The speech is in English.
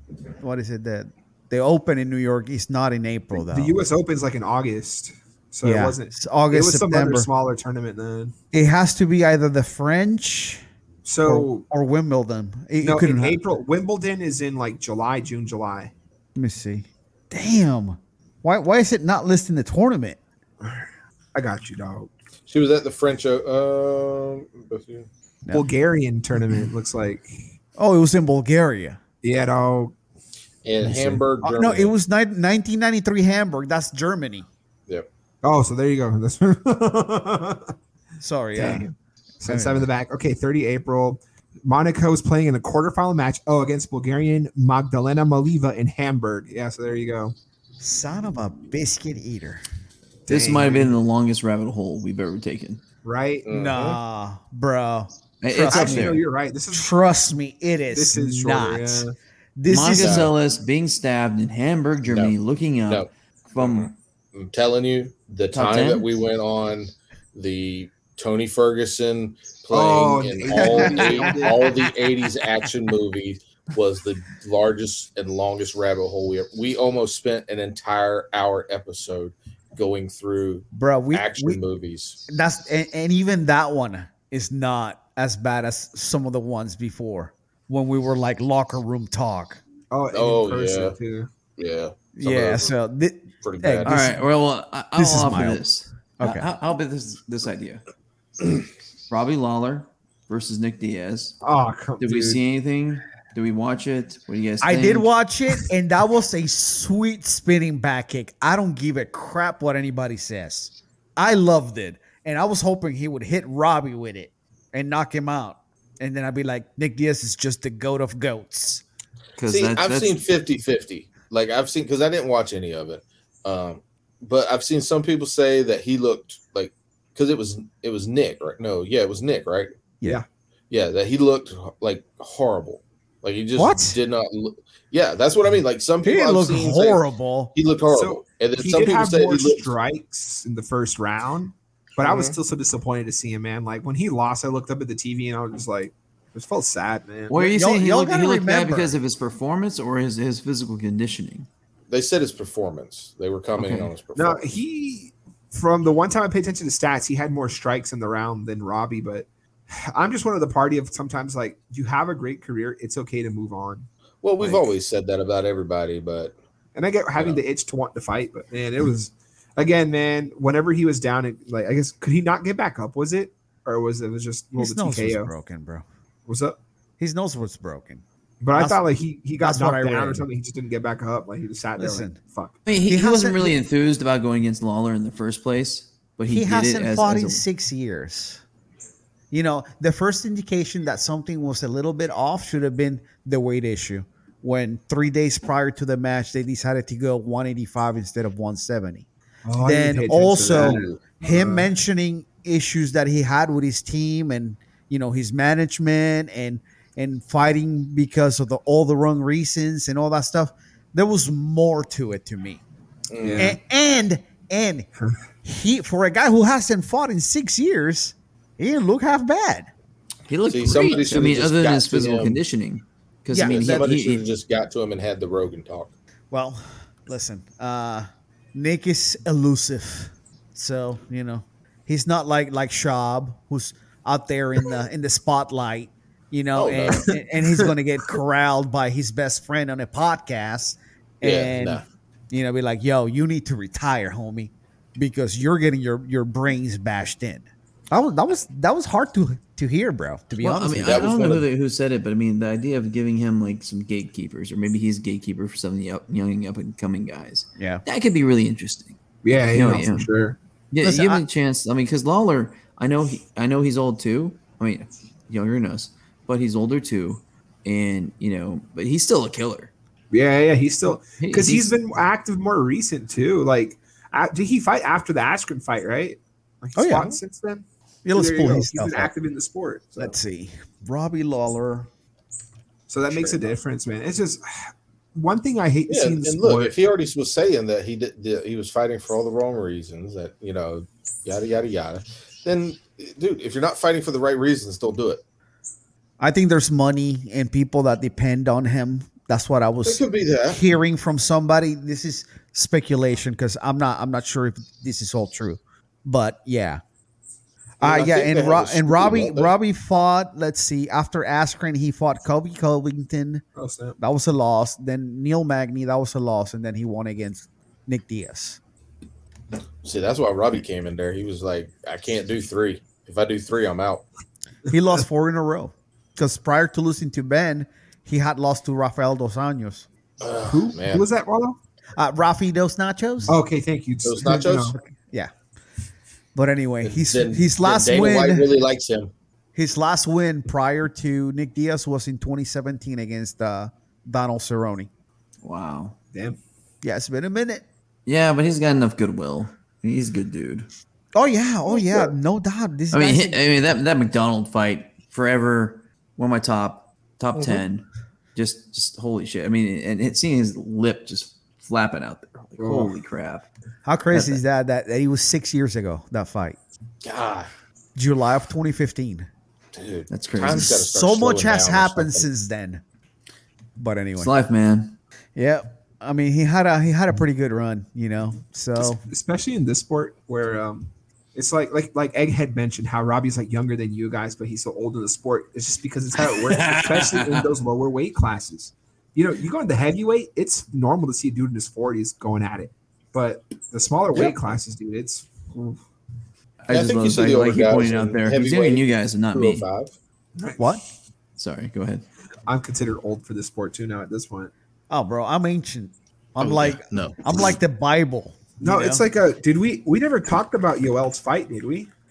what is it? The the Open in New York is not in April though. The US Open's like in August. So yeah, it wasn't it's August it was some September. other smaller tournament then. it has to be either the French or, So or Wimbledon. It, it no, couldn't. in ha- April, Wimbledon is in like July, June, July. Let me see. Damn, why why is it not listing the tournament? I got you, dog. She was at the French. O- Um, but yeah. Yeah. Bulgarian tournament looks like Oh, it was in Bulgaria. yeah, dog. in Let's see. Hamburg, Oh, Germany. no, it was ni- 1993 Hamburg. That's Germany. Oh, so there you go. That's Sorry. uh, yeah. Dang. Send seven in the back. Okay, 30 April. Monaco is playing in the quarterfinal match. Oh, against Bulgarian Magdalena Maliva in Hamburg. Yeah, so there you go. Son of a biscuit eater. This Dang, might have been the longest rabbit hole we've ever taken. right. Mhm. Nah, bro. Mm, It- Trust It's up Actually, no, there. you're right. This is Trust me, it is, this is not. shorter, yeah. This Monica is Seles being stabbed in Hamburg, Germany, looking up No. from I'm telling you, the Top time that 10? we went on the Tony Ferguson playing Oh, in the- all the, all the 80s action movies was the largest and longest rabbit hole we we almost spent an entire hour episode going through bro. We, action we movies. that's and, and even that one is not as bad as some of the ones before when we were like locker room talk. Oh, and Oh, in person yeah. too. Yeah, Some of yeah. those So thi- pretty Hey, bad. All right. Well, I, I'll this is offer mild. this. Okay. Okay. I, I'll bet this this idea. Robbie Lawler versus Nick Diaz. Oh, come, Did we dude. see anything? Did we watch it? What do you guys? I did think? watch it, and that was a sweet spinning back kick. I don't give a crap what anybody says. I loved it, and I was hoping he would hit Robbie with it and knock him out. And then I'd be like, Nick Diaz is just the goat of goats. because See, that's, I've that's seen 50 50. Like, I've seen because I didn't watch any of it. Um, but I've seen some people say that he looked like because it was it was Nick, right? No, yeah, it was Nick, right? Yeah. yeah, that he looked like horrible, like he just What? did not look. Yeah, that's what I mean. Like, some He people I've looked seen say horrible. he looked horrible, and then He some did people have say he more looked Uh-huh. strikes in the first round, but I was still so disappointed to see him, man. Like when he lost, I looked up at the TV and I was just like, I just felt sad, man. Well, are you Y'all- saying he y'all looked, he gotta looked bad remember- because of his performance or his, his physical conditioning? they said his performance, they were commenting Okay. on his No, performance. he from the one time I paid attention to stats, he had more strikes in the round than Robbie, but I'm just one of the party of sometimes like you have a great career, it's okay to move on. well, we've like- always said that about everybody, but And I get having Yeah. Mm-hmm. the itch to want to fight, but man, it was again, man, whenever he was down it like I guess could he not get back up, was it? Or was it was just well, His the nose was TKO? broken, bro. What's up? His nose was broken. But I That's- thought like he, he got that's what knocked I down read. or something. He just didn't get back up. Like he just sat there. Listen. like, fuck. I mean, He he, he, wasn't hasn't- really enthused about going against Lawler in the first place, but he, He, did hasn't it as, fought as in a- six years. You know, the first indication that something was a little bit off should have been the weight issue. When three days prior to the match, they decided to go 185 instead of 170. Oh, I didn't pay then attention to also that. him Uh, mentioning issues that he had with his team and you know his management and and fighting because of the all the wrong reasons and all that stuff there was more to it to me Yeah. A- and and he for a guy who hasn't fought in six years he didn't look half bad He looked See, somebody great. I should've mean, just other than got his to physical him. conditioning, because Yeah, I mean, he- Somebody he- should have just got to him and had the Rogan talk. well listen uh nick is elusive so you know he's not like like shab who's out there in the in the spotlight you know Oh, no. and, and and he's gonna get corralled by his best friend on a podcast Yeah, and nah. you know be like yo you need to retire homie because you're getting your your brains bashed in that was that was that was hard to to hear bro to be well, I honest mean, with you. I that was don't know one who, of- the, who said it, but I mean, the idea of giving him like some gatekeepers, or maybe he's gatekeeper for some of the up, young and up and coming guys. yeah That could be really interesting. yeah, yeah, No, for yeah. sure. Yeah, Listen, give him I- a chance. I mean, because Lawler, I know he, I know he's old too. I mean, younger than us, but he's older too, and you know, but he's still a killer. Yeah, yeah, he's still because He- he's been active more recent too. Like, a- did he fight after the Askren fight? Right? Like, Oh, he's yeah. fought since then. Yeah, let's There you pull go. his He's stuff been up. active in the sport. So, let's see robbie lawler so that makes a difference, man. It's just one thing I hate to Yeah, see in and the look, sport. if he already was saying that he did, that he was fighting for all the wrong reasons, that you know, yada yada yada, then dude, if you're not fighting for the right reasons, don't do it. I think there's money and people that depend on him. That's what I It was could be that. hearing from somebody. This is speculation because I'm not I'm not sure if this is all true, but yeah. I Uh, mean, I yeah, think they and have Ro- a and screw, eh? Robbie don't they? Robbie fought. Let's see. After Askren, he fought Kobe Covington. Oh, snap. That was a loss. Then Neil Magny. That was a loss. And then he won against Nick Diaz. See, that's why Robbie came in there. He was like, I can't do three. If I do three, I'm out. He lost four in a row because prior to losing to Ben, he had lost to Rafael Dos Anjos. Ugh, Who, man. who was that, Waldo? Uh, Rafi Dos Nachos. Okay, thank you. Those nachos? No. Yeah. But anyway, he's Then- his then last Dana win. White really likes him. his last win prior to Nick Diaz was in 2017 against uh, Donald Cerrone. wow. Damn. Yeah, it's been a minute. Yeah, but he's got enough goodwill. He's a good dude. Oh yeah, oh yeah, no doubt. This I mean, guy's- hi- I mean that that McDonald fight forever one of my top Mm-hmm. top ten. Just just holy shit. I mean, and it, seeing his lip just flapping out there, like, Oh. holy crap. how crazy is that, that? That he was six years ago that fight, God, July of 2015. dude. That's crazy. Time's gotta start So much slowing has down or happened something. since then. But anyway, It's life, man. yeah. I mean, he had a he had a pretty good run, you know. So Especially in this sport where um, it's like like like Egghead mentioned how Robbie's like younger than you guys, but he's so old in the sport. It's just because it's how it works, especially in those lower weight classes. You know, you go into heavyweight, it's normal to see a dude in his forties going at it, but the smaller Yeah. weight classes, dude, it's I Yeah, I just think love you the see fact, the like he older pointed guys out in there. He's younger than you guys and not me. 205. what? Sorry, go ahead. I'm considered old for this sport too now at this point. Oh, bro, I'm ancient. I'm Oh, like yeah, no. I'm like the Bible. you No, know? it's like a did we we never talked about Yoel's fight, did we?